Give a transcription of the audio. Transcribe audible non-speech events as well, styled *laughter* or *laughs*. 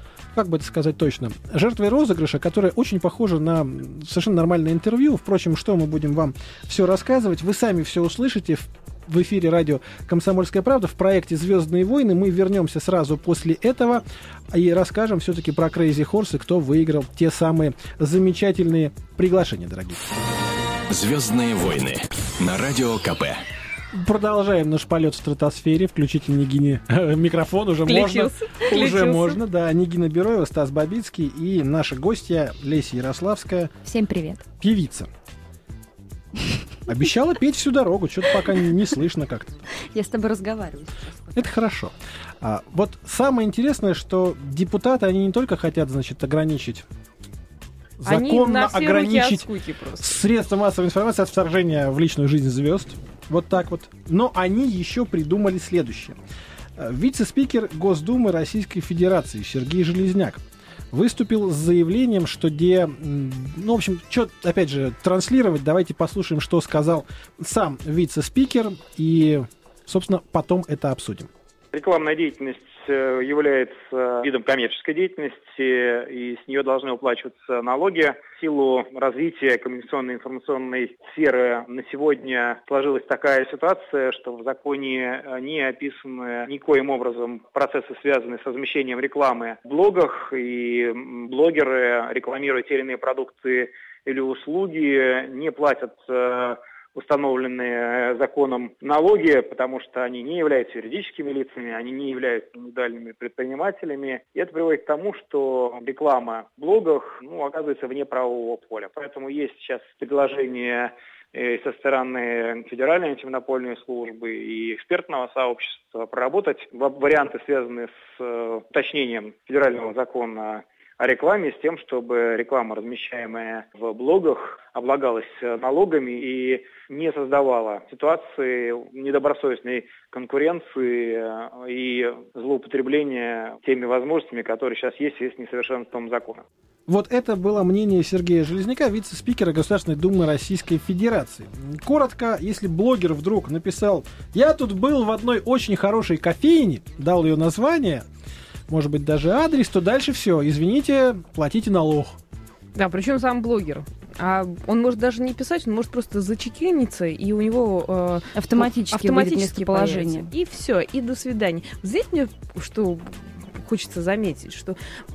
как бы это сказать точно, жертвой розыгрыша, которая очень похожа на совершенно нормальное интервью. Впрочем, что мы будем вам все рассказывать, вы сами все услышите в в эфире радио «Комсомольская правда» в проекте «Звездные войны». Мы вернемся сразу после этого и расскажем все-таки про Crazy Horse и кто выиграл те самые замечательные приглашения, дорогие. Звездные войны на радио КП. Продолжаем наш полет в стратосфере. Включите Нигине *laughs* микрофон, уже можно. Включился. Уже Включился. можно, да. Нигина Бероева, Стас Бабицкий и наша гостья Леся Ярославская, Всем привет. певица. Обещала петь всю дорогу, что-то пока не, слышно как-то. Я с тобой разговариваю. Это хорошо. А, вот самое интересное, что депутаты, они не только хотят, значит, ограничить законно ограничить средства массовой информации от вторжения в личную жизнь звезд. Вот так вот. Но они еще придумали следующее. Э, Вице-спикер Госдумы Российской Федерации Сергей Железняк выступил с заявлением, что где... Ну, в общем, что, опять же, транслировать, давайте послушаем, что сказал сам вице-спикер, и, собственно, потом это обсудим. Рекламная деятельность э, является видом коммерческой деятельности, и с нее должны уплачиваться налоги. В силу развития коммуникационной информационной сферы на сегодня сложилась такая ситуация, что в законе э, не описаны никоим образом процессы, связанные с размещением рекламы в блогах, и блогеры, рекламируя те или иные продукты или услуги, не платят э, установленные э, законом налоги, потому что они не являются юридическими лицами, они не являются индивидуальными предпринимателями. И это приводит к тому, что реклама в блогах ну, оказывается вне правового поля. Поэтому есть сейчас предложение э, со стороны Федеральной антимонопольной службы и экспертного сообщества проработать ва- варианты, связанные с э, уточнением федерального закона о рекламе с тем, чтобы реклама, размещаемая в блогах, облагалась э, налогами и не создавала ситуации недобросовестной конкуренции э, и злоупотребления теми возможностями, которые сейчас есть, есть несовершенством закона. Вот это было мнение Сергея Железняка, вице-спикера Государственной Думы Российской Федерации. Коротко, если блогер вдруг написал «Я тут был в одной очень хорошей кофейне», дал ее название, может быть, даже адрес, то дальше все, извините, платите налог. Да, причем сам блогер. А он может даже не писать, он может просто зачекиниться, и у него э, Автоматически, автоматически положение. появится. И все, и до свидания. Здесь мне что хочется заметить, что